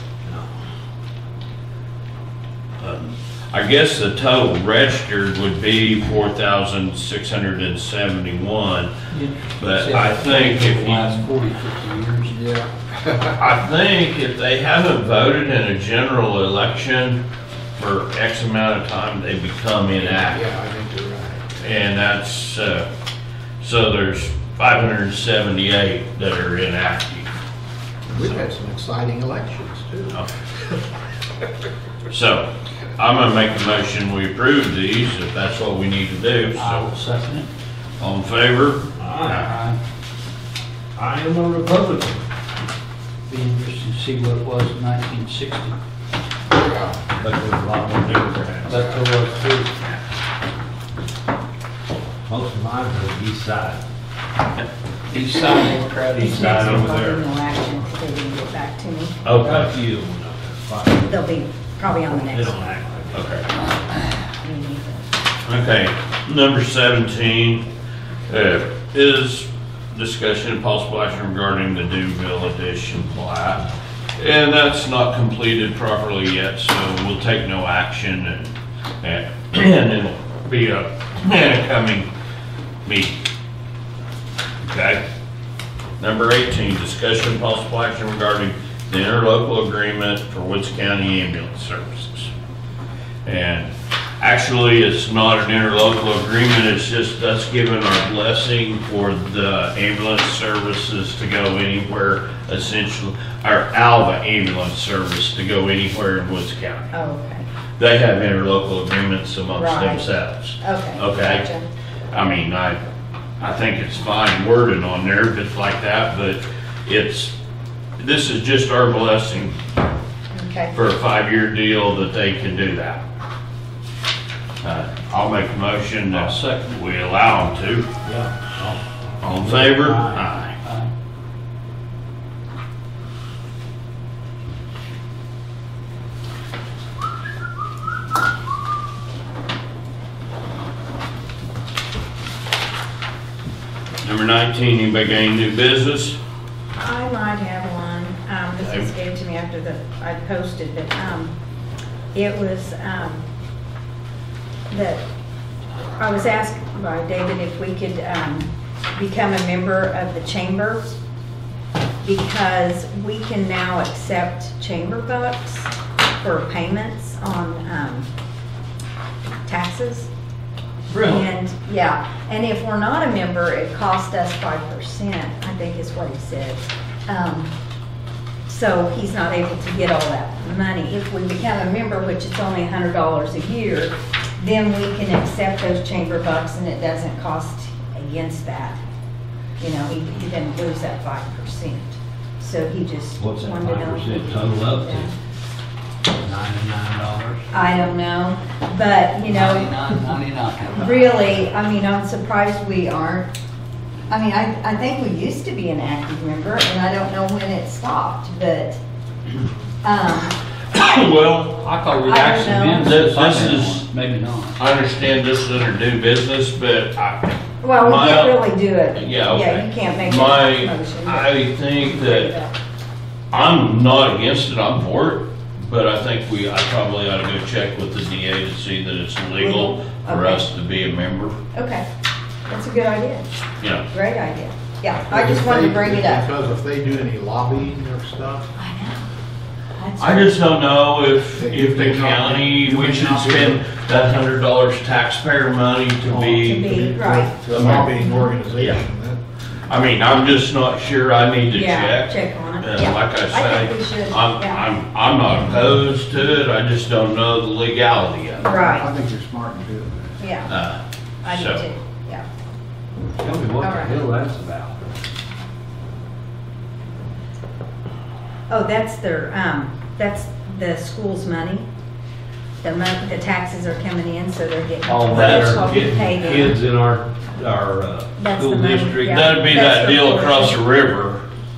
Um, I guess the total registered would be 4,671, but I think if you Last 40, 50 years. Yeah, I think if they haven't voted in a general election for X amount of time, they become inactive. yeah, I think you're right. And that's, uh, so there's 578 that are inactive. We've had some exciting elections too. So I'm gonna make a motion, we approve these, if that's what we need to do. I So, will second it. all in favor? I I am a Republican. Be interesting to see what it was in 1960, Yeah. But there's a lot more Democrats. but there was too. Most of mine are the east side. East Side Democrat, East side over there. Next election, if they didn't get back to me, Got a Okay, few of them up there, but they'll be probably on the They next don't act like okay. meeting. Okay, number 17 uh, is discussion of possible action regarding the Doomville Edition plat. And that's not completed properly yet, so we'll take no action and, and- and it'll be a a coming meeting. Okay? Number 18, discussion of possible action regarding the interlocal agreement for Woods County ambulance services. And actually, it's not an interlocal agreement, it's just us giving our blessing for the ambulance services to go anywhere, essentially, our Alva ambulance service to go anywhere in Woods County. Oh, okay, They have interlocal agreements amongst Right. themselves. okay. Okay. gotcha. I mean, I, I think it's fine wording on there, but like that, but it's, this is just our blessing Okay, for a five-year deal that they can do that. Uh, I'll make a motion I'll that second we allow them to. that. Yeah. All in favor? Aye. Aye. Aye. Number 19, anybody got any new business? I might have one, um, this was given to me after the, I posted, but, um, it was, um, that, I was asked by David if we could, um, become a member of the chamber, because we can now accept chamber bucks for payments on, um, taxes. Really? And, yeah, and if we're not a member, it costs us five percent, I think is what he said. Um, So he's not able to get all that money. If we become a member, which it's only a hundred dollars a year, then we can accept those chamber bucks and it doesn't cost against that. You know, he, he doesn't lose that five percent. So he just wanted What's to that know. five if we percent could total do up that. to? Ninety-nine dollars. I don't know, but, you know. 99, 99. Really, I mean, I'm surprised we aren't. I mean, I, I think we used to be an active member, and I don't know when it stopped, but, um, Well, I thought we'd I don't actually know. been. This- since this I've been is- one. Maybe not. I understand this is under new business, but I, well, we My- can't really do it. yeah, okay. Yeah, you can't make a My, motion. but- I think that I'm not against it, I'm for it, but I think we, I probably ought to go check with the DA to see that it's legal for Okay. us to be a member, Okay, that's a good idea, you know. great idea. Yeah, I just wanted to bring it up. Because if they do any lobbying or stuff, I know. That's I just don't know if, They- if the they not- county, do we they should not do spend that hundred dollars taxpayer money to To be, be, right. to a lobbying organization, that- I mean, I'm just not sure I need to Yeah, check. check on Uh, it, yeah. like I think we should, say, I'm, yeah. I'm, I'm not opposed to it, I just don't know the legality of it. I Right, think you're smart in doing that. yeah, Uh, I do so- too, yeah. Tell me what All the right. hell that's about. Oh, that's their, um, that's the school's money. The mon, the taxes are coming in, so they're getting. All that that's what are we Oh, getting pay them. kids in our, our uh, That's the school money, district. yeah. That'd be That's that the deal portion. across the river